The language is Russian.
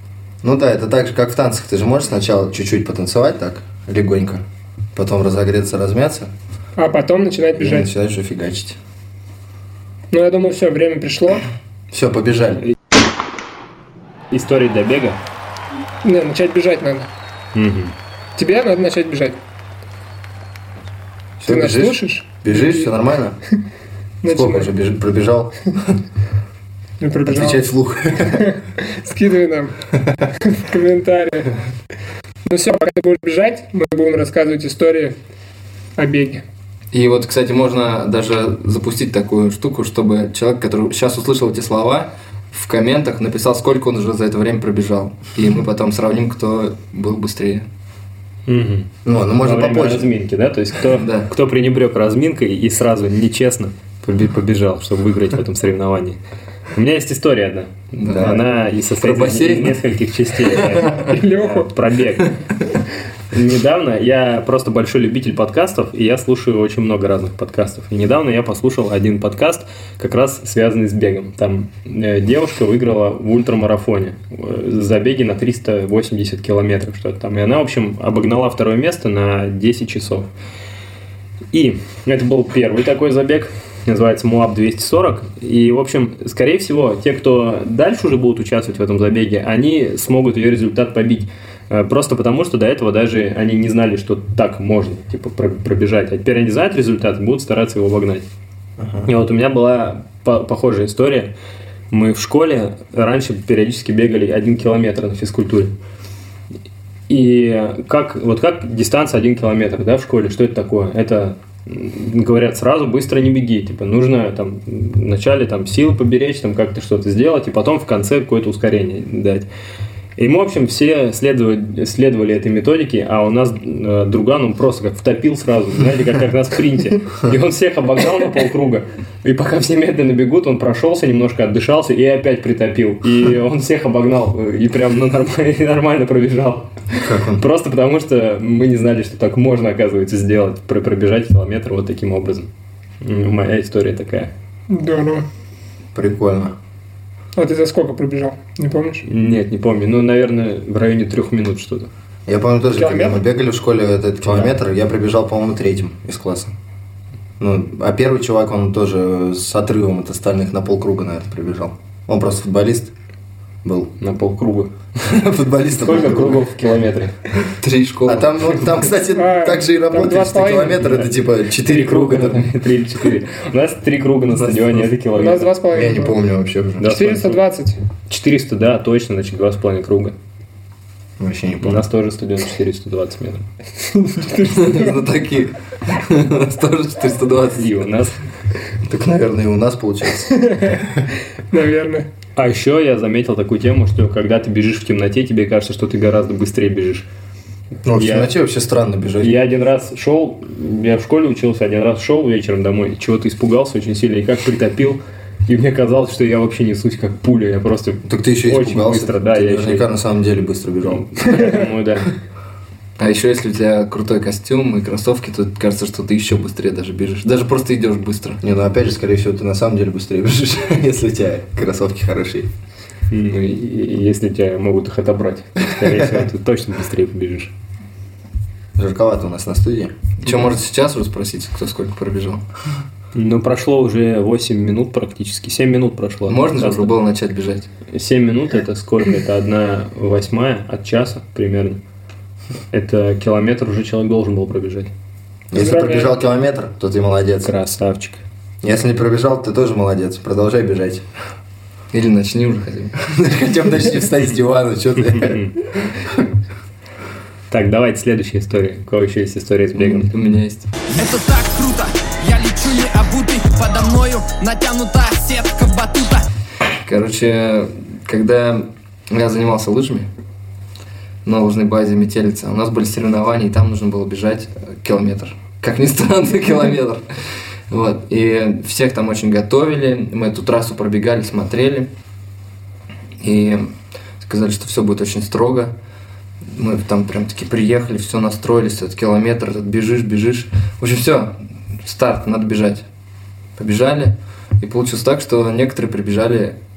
Ну да, это так же, как в танцах. Ты же можешь сначала чуть-чуть потанцевать так, легонько, потом разогреться, размяться, А потом начинать и бежать. начинаешь уже фигачить. Ну, я думаю, все, время пришло. Все, побежали. История для бега. Не, начать бежать надо. Мгм. Тебе надо начать бежать. Все, Ты нас бежишь, слушаешь? бежишь, все нормально. Сколько Начинай. уже беж- пробежал? Ну, пробежал. Отвечать вслух. Скидывай нам в комментариях. Ну все, пока ты будешь бежать, мы будем рассказывать истории о беге. И вот, кстати, можно даже запустить такую штуку, чтобы человек, который сейчас услышал эти слова, в комментах написал, сколько он уже за это время пробежал. И мы потом сравним, кто был быстрее. Мгм. Ну, ну Во можно время попозже. разминки, да? То есть кто, Да. кто пренебрег разминкой и сразу нечестно побе- побежал, чтобы выиграть в этом соревновании. У меня есть история одна. Да. Она и состоит Про из бассейн? нескольких частей. да. Леху. Пробег. Недавно я просто большой любитель подкастов, и я слушаю очень много разных подкастов. И недавно я послушал один подкаст, как раз связанный с бегом. Там э, девушка выиграла в ультрамарафоне э, за беги на 380 километров, что-то там. И она, в общем, обогнала второе место на 10 часов. И это был первый такой забег, называется Муап 240. И, в общем, скорее всего, те, кто дальше уже будут участвовать в этом забеге, они смогут ее результат побить. Э, Просто потому, что до этого даже они не знали, что так можно типа, про- пробежать. А теперь они знают результат и будут стараться его обогнать. И вот у меня была по- похожая история. Мы в школе раньше периодически бегали один километр на физкультуре. И как, вот как дистанция 1 километр да, в школе, что это такое? Это м, говорят сразу быстро не беги, типа нужно там м, вначале там силы поберечь, там как-то что-то сделать, и потом в конце какое-то ускорение дать. И мы, в общем, все следовали, следовали этой методике, а у нас э, друган, он просто как втопил сразу, знаете, как, как на спринте. И он всех обогнал на полкруга. И пока все медленно бегут, он прошелся, немножко отдышался и опять притопил. И он всех обогнал э, и прям ну, нормально, нормально пробежал. Как он? Просто потому, что мы не знали, что так можно, оказывается, сделать, про- пробежать километр вот таким образом. М, Моя история такая. Здорово. Прикольно. А ты за сколько пробежал? Не помнишь? Нет, не помню. Ну, наверное, в районе трех минут что-то. Я помню тоже, когда Километр? мы бегали в школе этот километр, я прибежал, по-моему, третьим из класса. Ну, а первый чувак, он тоже с отрывом от остальных на полкруга, наверное, прибежал. Он просто футболист был. На полкруга. Футболист. Сколько кругов в километре? Три школы. А там, ну, там, кстати, А, так же и там два работает, с что половиной, километр, это типа 4 Три круга. круга. там. да, Три или четыре. У нас три круга на стадионе, это У нас два километр. с половиной. Я не было. помню вообще уже. Да. 420. 400, да, точно, значит, два с половиной круга. Вообще не У помню. нас тоже стадион 420 метров. Ну, За таких. У нас тоже 420. И у нас Так, наверное, и у нас получается. Наверное. А еще я заметил такую тему, что когда ты бежишь в темноте, тебе кажется, что ты гораздо быстрее бежишь. Ну, в Я- темноте вообще странно бежать. Я один раз шел, я в школе учился, один раз шел вечером домой, чего-то испугался очень сильно и как притопил. И мне казалось, что я вообще несусь как пуля, я просто... Так ты еще и Очень испугался. быстро, да, Ты я еще и- наверняка на самом деле быстро бежал. Думаю, да. А еще если у тебя крутой костюм и кроссовки, то кажется, что ты еще быстрее даже бежишь. Даже просто идешь быстро. Не, ну опять же, скорее всего, ты на самом деле быстрее бежишь, если у тебя кроссовки хорошие. Ну, и- и Если тебя могут их отобрать, то, скорее всего, ты точно быстрее побежишь. Жарковато у нас на студии. Че, может сейчас уже спросить, кто сколько пробежал? Ну, прошло уже 8 минут практически, 7 минут прошло. Можно же уже было начать бежать. 7 минут это сколько? Это 1 восьмая от часа примерно. Это километр уже человек должен был пробежать. Если Поздравляю. пробежал километр, то ты молодец. Красавчик. Если не пробежал, ты тоже молодец. Продолжай бежать. Или начни уже хотя бы. Хотя бы начни встать с дивана, что ты. Так, давайте следующая история. У кого еще есть история с бегом? У меня есть. Это так круто, я лечу не обутый Подо мною натянута сетка батута Короче, когда я занимался лыжами на лыжной базе Метелица, у нас были соревнования, и там нужно было бежать э, километр. Как ни странно, километр. Вот. И всех там очень готовили. Мы эту трассу пробегали, смотрели. И сказали, что все будет очень строго. Мы там прям таки приехали, все настроились, этот километр, этот бежишь, бежишь. В общем, все, старт, надо бежать. Побежали, и получилось так, что некоторые прибежали